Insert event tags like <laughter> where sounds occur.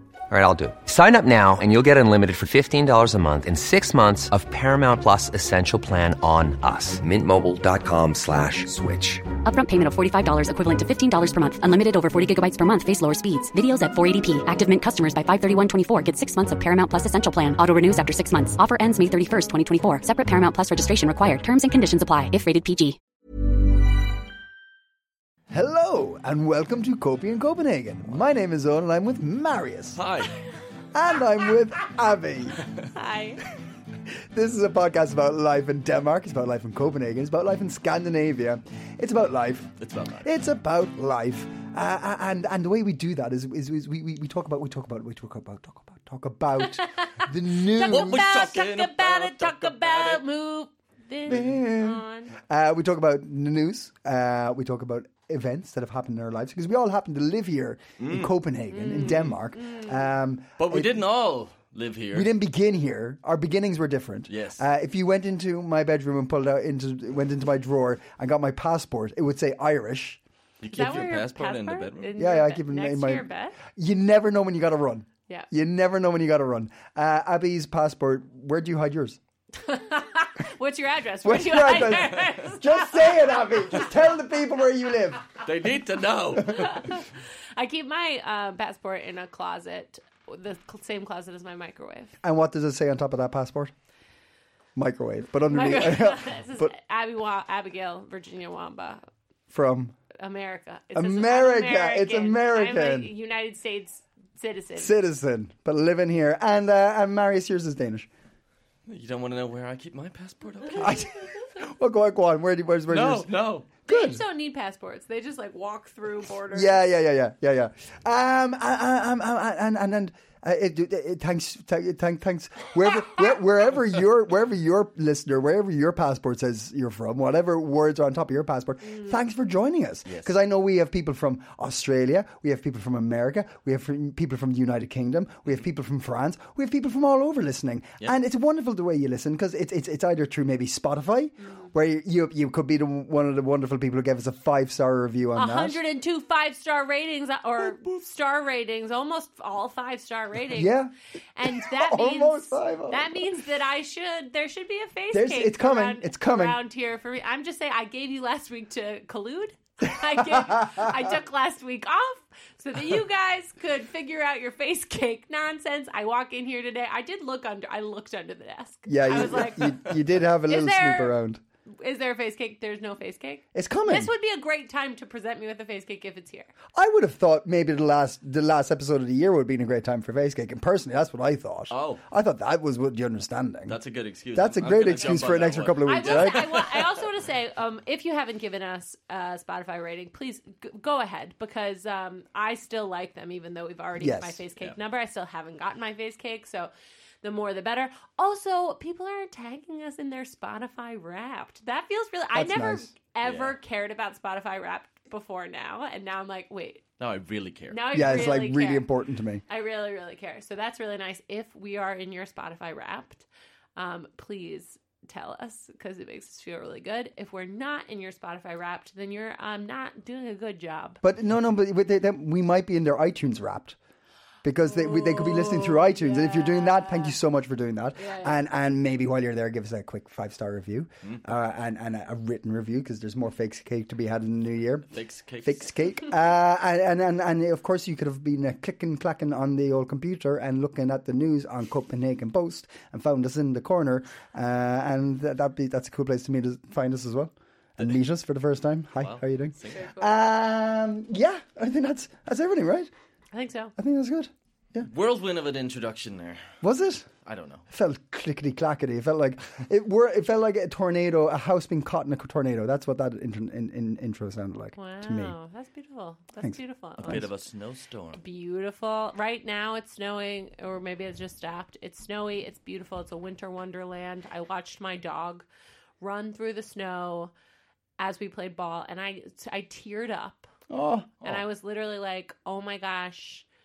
All right, I'll do. it. Sign up now and you'll get unlimited for $15 a month in six months of Paramount Plus Essential Plan on us. Mintmobile.com slash switch. Upfront payment of $45 equivalent to $15 per month. Unlimited over 40 gigabytes per month. Face lower speeds. Videos at 480p. Active Mint customers by 531.24 get six months of Paramount Plus Essential Plan. Auto renews after six months. Offer ends May 31st, 2024. Separate Paramount Plus registration required. Terms and conditions apply if rated PG. Hello and welcome to Copy in Copenhagen. My name is Owen and I'm with Marius. Hi. <laughs> And I'm with Abby. Hi. <laughs> This is a podcast about life in Denmark. It's about life in Copenhagen. It's about life in Scandinavia. It's about life. It's about life. It's about life. Uh, and and the way we do that is, is, is we, we, we talk about we talk about we talk about talk about talk about <laughs> the news. Talk about, we talk talking about about? it, talk Talk about about it, move this Yeah. on. Uh, we talk about the news. Uh, we talk about events that have happened in our lives because we all happen to live here in Copenhagen, Mm. in Denmark. Um, Mm. But we it- didn't all live here. We didn't begin here. Our beginnings were different. Yes. Uh, if you went into my bedroom and pulled out into went into my drawer and got my passport, it would say Irish. You keep Is that your where passport, in the bedroom. in Yeah, your yeah, I bed- keep it in next my- to your bed. You never know when you got to run. Yeah. You never know when you got to run. Uh, Abby's passport. Where do you hide <laughs> yours? What's your address? What's Where your do I- address? Just say it, Abby. Just tell the people where you live. they need to know. I keep my uh, passport in a closet, the cl- same closet as my <laughs> microwave. And what does it say on top of that passport? Microwave. But underneath, this is But- Abby Wa- Abigail Virginia Wamba, <laughs> from America. It says I'm America. It's I'm American. a United States citizen. citizen, but living here. And uh, and Marius, yours is Danish. <laughs> you don't want to know where I keep my passport? Okay. I, well, go on, go on. Where, do- where's, where's no, yours? no. they just don't need passports. They just like walk through borders. Yeah, yeah, yeah, yeah, yeah, yeah. Um, um, um, um, and and and. Uh, it, it, it, thanks, th- thank, thanks. Wherever, where, wherever your, wherever your listener, wherever your passport says you're from, whatever words are on top of your passport. Thanks for joining us, because I know we have people from Australia, we have people from America, we have from people from the United Kingdom, we have people from France, we have people from all over listening, and it's wonderful the way you listen because it's it's it's either through maybe Spotify, where you, you you could be the, one of the wonderful people who gave us a five star review on that. 102 five star ratings or star ratings, almost all five star ratings. Yeah. <laughs> and that means Almost five, almost. that means that I should there should be a face There's- cake. it's coming, around- it's coming. around here for me. I'm just saying I gave you last week to <laughs> collude. <laughs> I gave, I took last week off so that you guys could figure out your face cake nonsense. I walk in here today. I did look under. I looked under the desk. Yeah, I you, was like, you, you did have a little snoop there- around. "Is there a face cake? There's no face cake." It's coming. This would be a great time to present me with a face cake if it's here. I would have thought maybe the last the last episode of the year would have been a great time for face cake, and personally, that's what I thought. Oh. I thought that was what the understanding. That's a good excuse. That's a I'm great gonna excuse jump for on an that extra one. couple of I, weeks, will say, right? I, wa- I also want to say, um, if you haven't given us a Spotify rating, please g- go ahead because um, I still like them, even though we've already Yes. hit my face cake number. I still haven't gotten my face cake, so the more the better. Also, people are tagging us in their Spotify Wrapped. That feels really. I That's never nice. ever Yeah. cared about Spotify Wrapped before now, and now I'm like, wait, Now I really care. now I yeah, really it's like really care. important to me. I really, really care. So that's really nice. If we are in your Spotify wrapped, um, please tell us because it makes us feel really good. If we're not in your Spotify wrapped, then you're um, not doing a good job. But no, no, but they, they, we might be in their iTunes wrapped. Because they, we, they could be listening Oh, through iTunes, and if you're doing that, thank you so much for doing that. And and maybe while you're there, give us a quick five star review, Mm. uh, and and a, a written review because there's more fake cake to be had in the new year. Fix cakes. fix cake. Uh, and, and, and, and of course, you could have been uh, clicking, clacking on the old computer and looking at the news on Copenhagen Post and found us in the corner. Uh, and that, that'd be, that's a cool place to meet us, find us as well. And meet us for the first time. Hi, how are you doing? Um, yeah, I think that's that's everything, right? I think so. I think that's good. Whirlwind of an introduction there. Was it? I don't know. It felt clickety clackety. It felt like it were. It felt like a tornado, a house being caught in a tornado. That's what that intro, in, in, intro sounded like Wow, to me. that's beautiful. That's Thanks. beautiful. Bit of a snowstorm. Beautiful. Right now it's snowing, or maybe it's just stopped. It's snowy. It's beautiful. It's a winter wonderland. I watched my dog run through the snow as we played ball, and I I teared up. Oh, And I was literally like, oh my gosh.